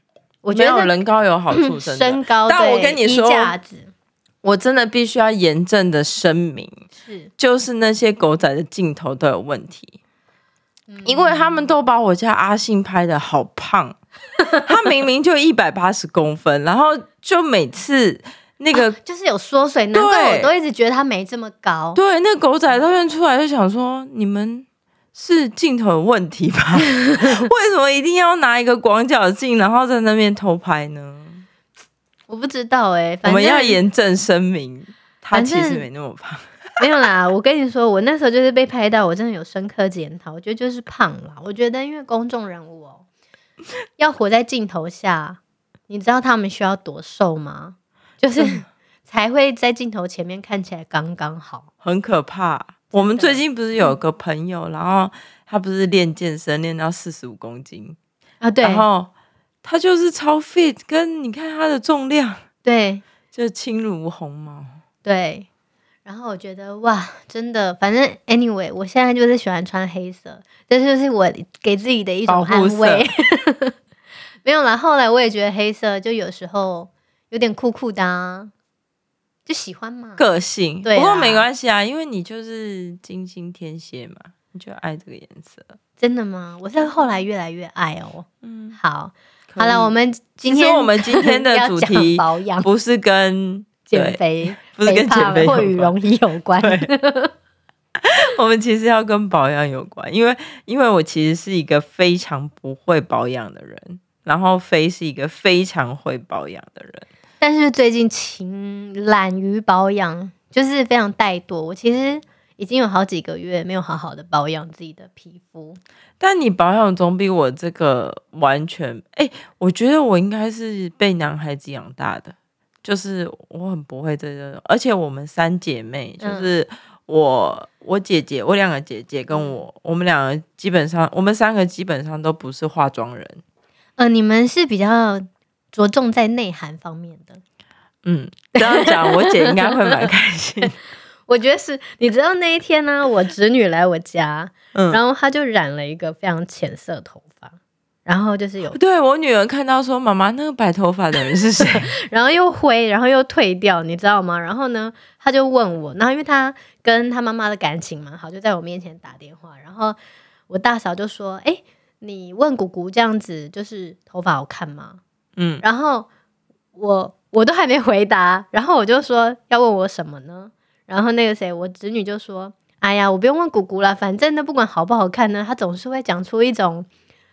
我没觉有得嗯人高有好 处，真的。身高对，但我跟你衣说架子我真的必须要严正的声明，是就是那些狗仔的镜头都有问题，嗯因为他们都把我家阿信拍的好胖，他明明就一百八十公分，然后就每次那个、就是有缩水，难怪对我都一直觉得他没这么高。对那狗仔照片出来，就想说你们。是镜头有问题吧？ 为什么一定要拿一个广角镜，然后在那边偷拍呢？我不知道哎、我反们正要严正声明，他反其实正没那么胖。 没有啦。我跟你说，我那时候就是被拍到，我真的有深刻检讨。我觉得就是胖啦，我觉得因为公众人物哦、要活在镜头下，你知道他们需要多瘦吗？就是嗯才会在镜头前面看起来刚刚好。很可怕。我们最近不是有个朋友，然后他不是练健身练到四十五公斤，啊，对然后他就是超 fit，跟你看他的重量对就轻如鸿毛。对，然后我觉得哇，真的，反正 anyway，我现在就是喜欢穿黑色，这就是我给自己的一种保护安色慰。 没有啦，后来我也觉得黑色就有时候有点酷酷的、啊，就喜欢嘛。个性，对啊不过没关系啊，因为你就是金星天蝎嘛，你就爱这个颜色。真的吗？我是后来越来越爱哦。嗯，好，可以好了，我们今其实天我们今天的 要主讲题保养、不是跟减对，肥、不是跟减肥胖肥或有与关容易有关。对， 我们其实要跟保养有关，因为因为我其实是一个非常不会保养的人，然后飞是一个非常会保养的人。但是最近勤懒于保养，就是非常怠惰。我其实已经有好几个月没有好好的保养自己的皮肤。但你保养总比我这个完全，哎、我觉得我应该是被男孩子养大的，就是我很不会这个，而且我们三姐妹就嗯是我、我姐姐，我两个姐姐跟我，我们两个基本上，我们三个基本上都不是化妆人。呃，你们是比较着重在内涵方面的，嗯，这样讲，我姐应该会蛮开心。我觉得是。你知道那一天呢、我侄女来我家，嗯，然后她就染了一个非常浅色头发，然后就 是有，对我女儿看到说：“妈妈，那个白头发的人是 谁然后又灰，然后又褪掉，你知道吗？然后呢，她就问我，然后因为她跟她妈妈的感情蛮好，就在我面前打电话，然后我大嫂就说：“哎、你问姑姑这样子，就是头发好看吗？”？”嗯，然后我我都还没回答，然后我就说要问我什么呢？然后那个谁，我侄女就说：“哎呀，我不用问姑姑啦，反正呢，不管好不好看呢，她总是会讲出一种